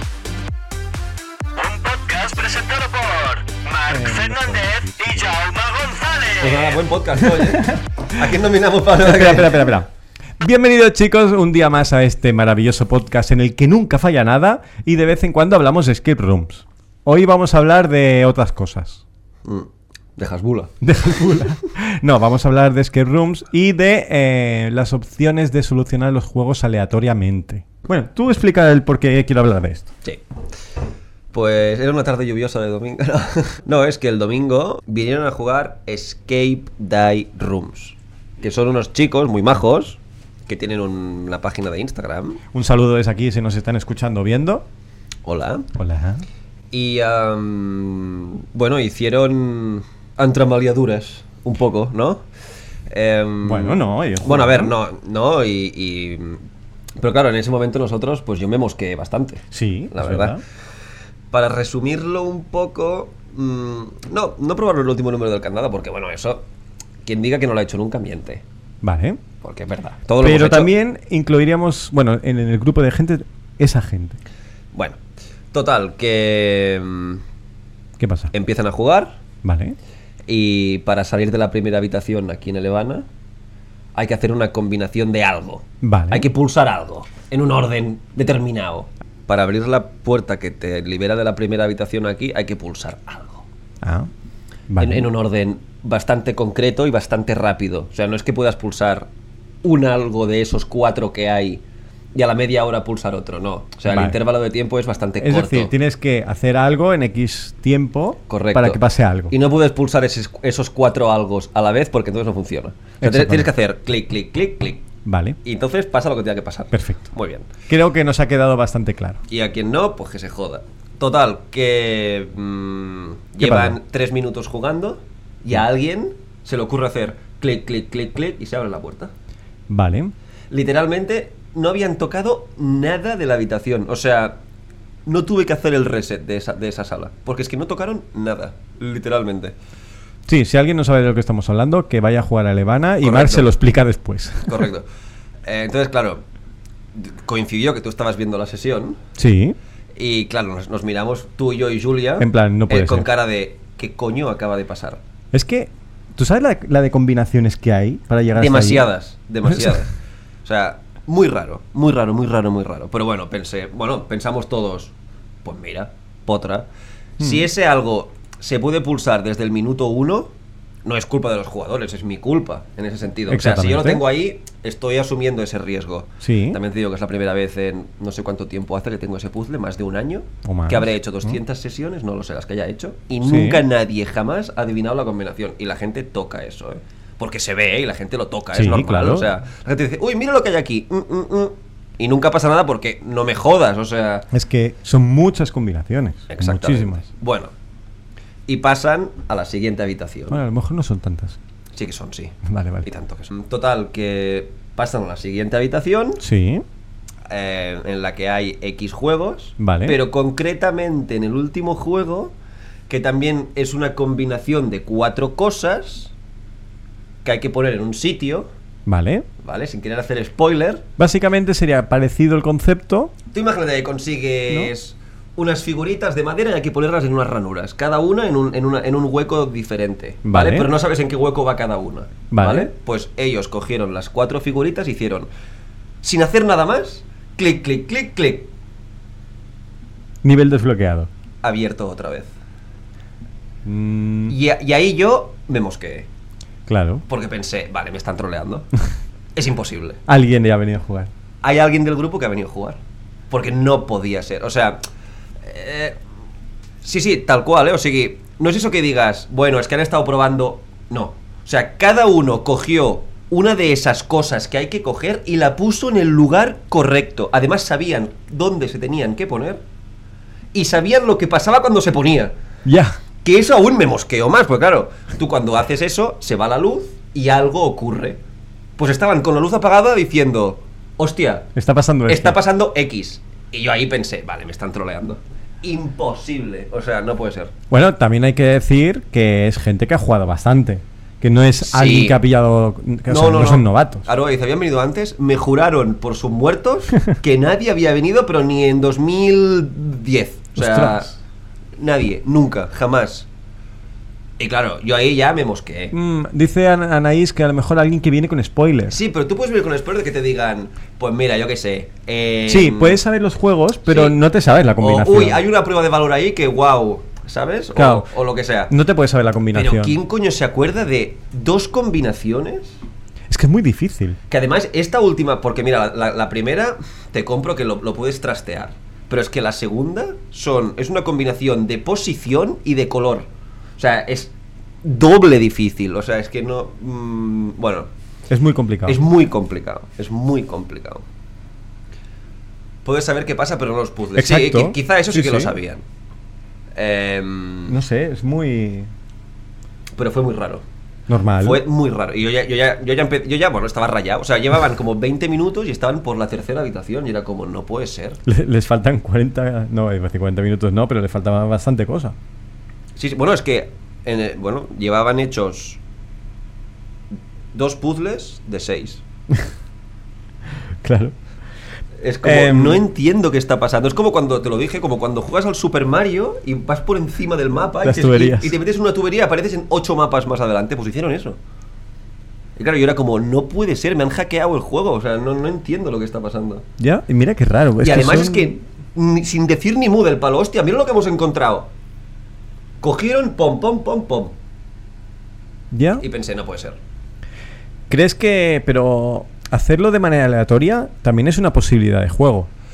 Un podcast presentado por Marc Fernández y Jaume González. Pues nada, buen podcast hoy, ¿eh? ¿A quién nominamos Pablo? espera, espera, espera, espera. Bienvenidos chicos un día más a este maravilloso podcast en el que nunca falla nada y de vez en cuando hablamos de escape rooms. Hoy vamos a hablar de otras cosas. Mm, Dejas bula. De Hasbula. No, vamos a hablar de escape rooms y de eh, las opciones de solucionar los juegos aleatoriamente. Bueno, tú explica el por qué quiero hablar de esto. Sí. Pues era una tarde lluviosa de domingo. No, No, es que el domingo vinieron a jugar Escape Die Rooms, que son unos chicos muy majos que tienen un- una página de Instagram. Un saludo desde aquí si nos están escuchando o viendo. Hola. Hola. Y am, bueno, hicieron entramaliaduras un poco, ¿no? Em, Bueno, no, ellos Bueno, a ver, jugaron. no, no, y, y- Pero claro, en ese momento nosotros, pues yo me mosqué bastante. Sí, la es verdad. Para resumirlo un poco. mm, no, no probaron el último número del Canadá, porque bueno, eso. Quien diga que no lo ha hecho nunca miente. Vale. Porque es verdad. Todo lo hemos Pero hecho. también incluiríamos, bueno, en el grupo de gente, esa gente. Bueno, total, que. mm, ¿Qué pasa? empiezan a jugar. Vale. Y para salir de la primera habitación aquí en el Evana, hay que hacer una combinación de algo. Vale. Hay que pulsar algo en un orden determinado. Para abrir la puerta que te libera de la primera habitación aquí, hay que pulsar algo. Ah. En, Vale. en un orden bastante concreto y bastante rápido. O sea, no es que puedas pulsar un algo de esos cuatro que hay y a la media hora pulsar otro, no. O sea, Vale. el intervalo de tiempo es bastante es corto. decir, tienes que hacer algo en X tiempo Correcto. para que pase algo. Y no puedes pulsar esos, esos cuatro algos a la vez porque entonces no funciona. O sea, Exactamente. te- tienes que hacer clic, clic, clic, clic. Vale. Y entonces pasa lo que tenga que pasar. Perfecto. Muy bien. Creo que nos ha quedado bastante claro. Y a quien no, pues que se joda. Total, que mm, ¿Qué llevan pasa? Mm. tres minutos jugando y a alguien se le ocurre hacer clic, clic, clic, clic y se abre la puerta. Vale. Literalmente no habían tocado nada de la habitación. O sea, no tuve que hacer el reset de esa, de esa sala. Porque es que no tocaron nada, literalmente. Sí, si alguien no sabe de lo que estamos hablando, que vaya a jugar a Levana y Correcto. Mark se lo explica después. Correcto. Eh, entonces, claro, d- coincidió que tú estabas viendo la sesión Sí. y, claro, nos, nos miramos tú, yo y Julia. eh, En plan, no puede Con ser. cara de, ¿qué coño acaba de pasar? Es que, ¿tú sabes la, la de combinaciones que hay para llegar demasiadas, hasta ahí? demasiadas. O sea, muy raro, muy raro, muy raro, muy raro. Pero bueno, pensé, bueno, pensamos todos, pues mira, potra. Hmm. Si ese algo se puede pulsar desde el minuto uno, no es culpa de los jugadores, es mi culpa en ese sentido. O sea, si yo lo Exactamente. tengo ahí, estoy asumiendo ese riesgo. Sí. También te digo que es la primera vez en no sé cuánto tiempo hace que tengo ese puzzle, más de un año, O más, que habré hecho ¿no? 200 sesiones, no lo sé, las que haya hecho, y Sí. nunca nadie jamás ha adivinado la combinación. Y la gente toca eso, ¿eh? Porque se ve ¿eh? y la gente lo toca, es Sí, normal. claro. O sea, la gente dice, uy, mira lo que hay aquí. mm, mm, mm", Y nunca pasa nada porque no me jodas, o sea. Es que son muchas combinaciones. Exactamente. Muchísimas. Bueno, y pasan a la siguiente habitación. Bueno, a lo mejor no son tantas. Sí que son, sí. Vale, vale. Y tanto que son. Total, que pasan a la siguiente habitación. Sí. eh, en la que hay X juegos, Vale. pero concretamente en el último juego, que también es una combinación de cuatro cosas que hay que poner en un sitio, Vale. ¿vale? Sin querer hacer spoiler. Básicamente sería parecido el concepto. Tú imagínate que consigues unas figuritas de madera y hay que ponerlas en unas ranuras, cada una en un, en una- en un hueco diferente, ¿vale? Vale. Pero no sabes en qué hueco va cada una, Vale. ¿vale? Pues ellos cogieron las cuatro figuritas y hicieron, sin hacer nada más, clic, clic, clic, clic, Nivel desbloqueado. abierto otra vez. Mm, Y, a- y ahí yo me mosqueé. claro. Porque pensé, vale, me están troleando. es imposible. Alguien ya ha venido a jugar. Hay alguien del grupo que ha venido a jugar. Porque no podía ser. O sea. eh, sí, sí, tal cual, ¿eh? O sea, que no es eso que digas, bueno, es que han estado probando. No. O sea, cada uno cogió una de esas cosas que hay que coger y la puso en el lugar correcto. Además, sabían dónde se tenían que poner y sabían lo que pasaba cuando se ponía. Ya. Que eso aún me mosqueo más, porque claro, tú cuando haces eso, se va la luz y algo ocurre. Pues estaban con la luz apagada diciendo, hostia, Está pasando esto. está pasando X. Y yo ahí pensé, vale, me están troleando. Imposible, o sea, no puede ser. Bueno, también hay que decir que es gente que ha jugado bastante. Que no es Sí. alguien que ha pillado. que, o sea, no, son novatos. Claro, dice, habían venido antes, me juraron por sus muertos que nadie había venido, pero ni en 2010. O sea, Ostras. nadie, nunca, jamás. Y claro, yo ahí ya me mosqué. Mm, dice Ana- Anaís que a lo mejor alguien que viene con spoilers. Sí, pero tú puedes vivir con spoilers de que te digan, pues mira, yo qué sé. eh, Sí, puedes saber los juegos, pero sí. no te sabes la o, combinación. uy, hay una prueba de valor ahí que wow, ¿sabes? O- Claro. O, lo que sea. No te puedes saber la combinación. pero ¿quién coño se acuerda de dos combinaciones? Es que es muy difícil. Que además, esta última, porque mira, la, la- la primera te compro que lo, lo puedes trastear. Pero es que la segunda son, es una combinación de posición y de color. O sea, es doble difícil. O sea, es que no. mm, bueno, Es muy complicado. es muy complicado. Es muy complicado. Puedes saber qué pasa, pero no los puzzles. Sí, Exacto. qui- quizá eso sí, Sí, que sí. lo sabían. Em, No sé, es muy Pero fue muy raro. normal. Fue muy raro. Y yo ya, yo ya, yo ya, empe- yo ya, bueno, estaba rayado. O sea, llevaban como 20 minutos y estaban por la tercera habitación. Y era como, no puede ser. Le- Les faltan 40, no, iba a decir 40 minutos no, pero les faltaba bastante cosa. Sí, sí, bueno, es que, en el- bueno, llevaban hechos dos puzzles de seis. Claro. Es como, Em. no entiendo qué está pasando. Es como cuando, te lo dije, como cuando juegas al Super Mario y vas por encima del mapa y Las te, tuberías. y- y te metes en una tubería y apareces en ocho mapas más adelante. Pues hicieron eso. Y claro, yo era como, no puede ser, me han hackeado el juego. O sea, no, no entiendo lo que está pasando. Ya, y mira qué raro. y además es son- que, ni- sin decir ni muda el palo, hostia, mira lo que hemos encontrado. Cogieron pom, pom, pom, pom. Ya. Y pensé, no puede ser. ¿Crees que pero hacerlo de manera aleatoria también es una posibilidad de juego?